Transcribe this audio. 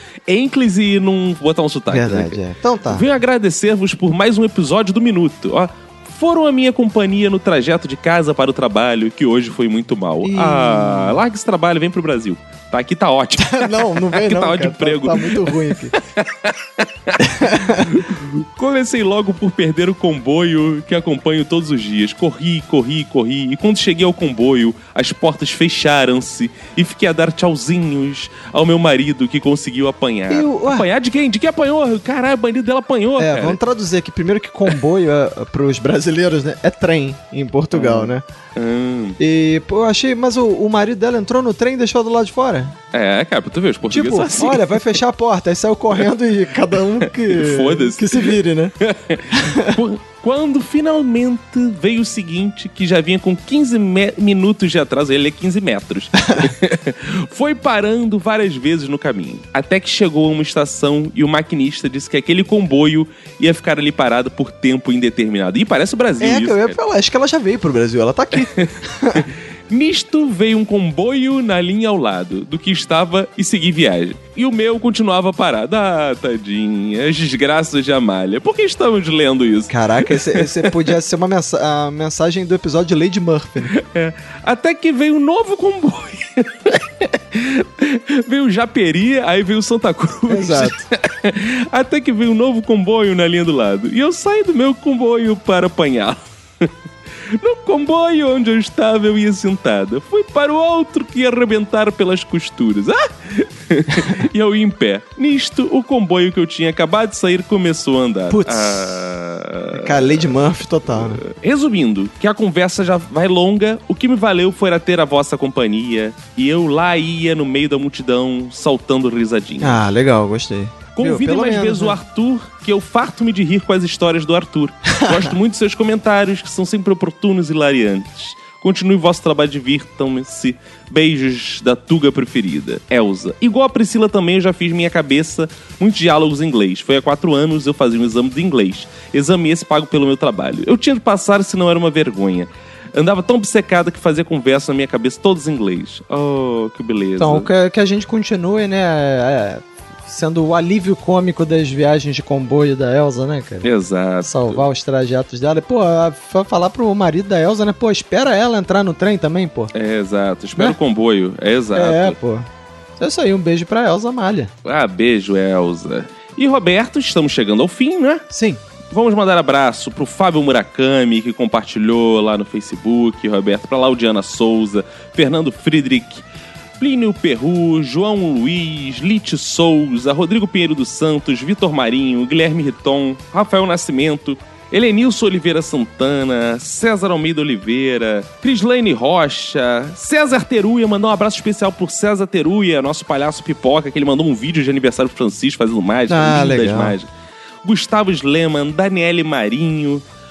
ênclise e não botar um sotaque? né, Verdade, é. Então tá. Venho agradecer-vos por mais um episódio do Minuto. Ó, foram a minha companhia no trajeto de casa para o trabalho, que hoje foi muito mal. Ih. Ah, larga esse trabalho, vem pro Brasil. Tá aqui, tá ótimo. não, não vem Que não, tal cara. de emprego? Tá, tá muito ruim aqui. Comecei logo por perder o comboio que acompanho todos os dias. Corri, corri, corri. E quando cheguei ao comboio, as portas fecharam-se e fiquei a dar tchauzinhos ao meu marido que conseguiu apanhar. Eu- ué. apanhar de quem? De quem apanhou? Caralho, o bandido dela apanhou, É, cara. vamos traduzir aqui. Primeiro que comboio é, pros brasileiros, né? É trem em Portugal, né? Hum, E, pô, eu achei... Mas o, o marido dela entrou no trem e deixou do lado de fora. é, cara, pra tu ver, os portugueses Tipo, são assim. olha, vai fechar a porta. Aí saiu correndo e cada um que... Foda-se. É Que se vire, né? Qu- Quando finalmente veio o seguinte, que já vinha com 15 me- minutos de atraso, ele é 15 metros. Foi parando várias vezes no caminho, até que chegou a uma estação e o maquinista disse que aquele comboio ia ficar ali parado por tempo indeterminado. E parece o Brasil É, isso. eu ia cara. falar, acho que ela já veio pro Brasil, ela tá aqui. Nisto veio um comboio na linha ao lado do que estava e segui viagem. E o meu continuava parado. Ah, tadinha, as desgraças de Amália. Por que estamos lendo isso? Caraca, esse, esse podia ser uma mensa a mensagem do episódio de Lady Murphy. né? É, Até que veio um novo comboio. veio o Japeri, aí veio o Santa Cruz. Exato. Até que veio um novo comboio na linha do lado. E eu saí do meu comboio para apanhá-lo. No comboio onde eu estava, eu ia sentada. Fui para o outro que ia arrebentar pelas costuras. Ah! e eu ia em pé. Nisto, o comboio que eu tinha acabado de sair começou a andar. Putz. Ah. Cara, Lady Murphy total, né? Resumindo, que a conversa já vai longa, o que me valeu foi era ter a vossa companhia, e eu lá ia no meio da multidão, saltando risadinha. Ah, legal, gostei. Convida pelo mais menos, vezes o né? Arthur, que eu farto-me de rir com as histórias do Arthur. Gosto muito dos seus comentários, que são sempre oportunos e hilariantes. Continue o vosso trabalho, divirtam-se. Beijos da Tuga preferida, Elsa. Igual a Priscila também, eu já fiz minha cabeça muitos diálogos em inglês. Foi há quatro anos eu fazia um exame de inglês. Exame esse pago pelo meu trabalho. Eu tinha de passar, se não era uma vergonha. Andava tão obcecada que fazia conversa na minha cabeça, todos em inglês. Oh, que beleza. Então, que, que a gente continue, né? é, sendo o alívio cômico das viagens de comboio da Elsa, né, cara? Exato. Salvar os trajetos dela. Pô, a- fa- falar pro marido da Elsa, né? Pô, espera ela entrar no trem também, pô. É, exato. Espera Né? o comboio. É, exato. É, pô. É isso aí, um beijo pra Elsa Malha. Ah, beijo, Elza. E Roberto, estamos chegando ao fim, né? Sim. Vamos mandar abraço pro Fábio Murakami, que compartilhou lá no Facebook, Roberto, pra Laudiana Souza, Fernando Friedrich, Plínio Perru, João Luiz, Lite Souza, Rodrigo Pinheiro dos Santos, Vitor Marinho, Guilherme Riton, Rafael Nascimento, Helenilson Oliveira Santana, César Almeida Oliveira, Crislaine Rocha, César Teruia, mandou um abraço especial pro César Teruia, nosso palhaço pipoca, que ele mandou um vídeo de aniversário do Francisco fazendo mágica, Ah, lindas legal. mágicas. Gustavo Sleman, Daniele Marinho.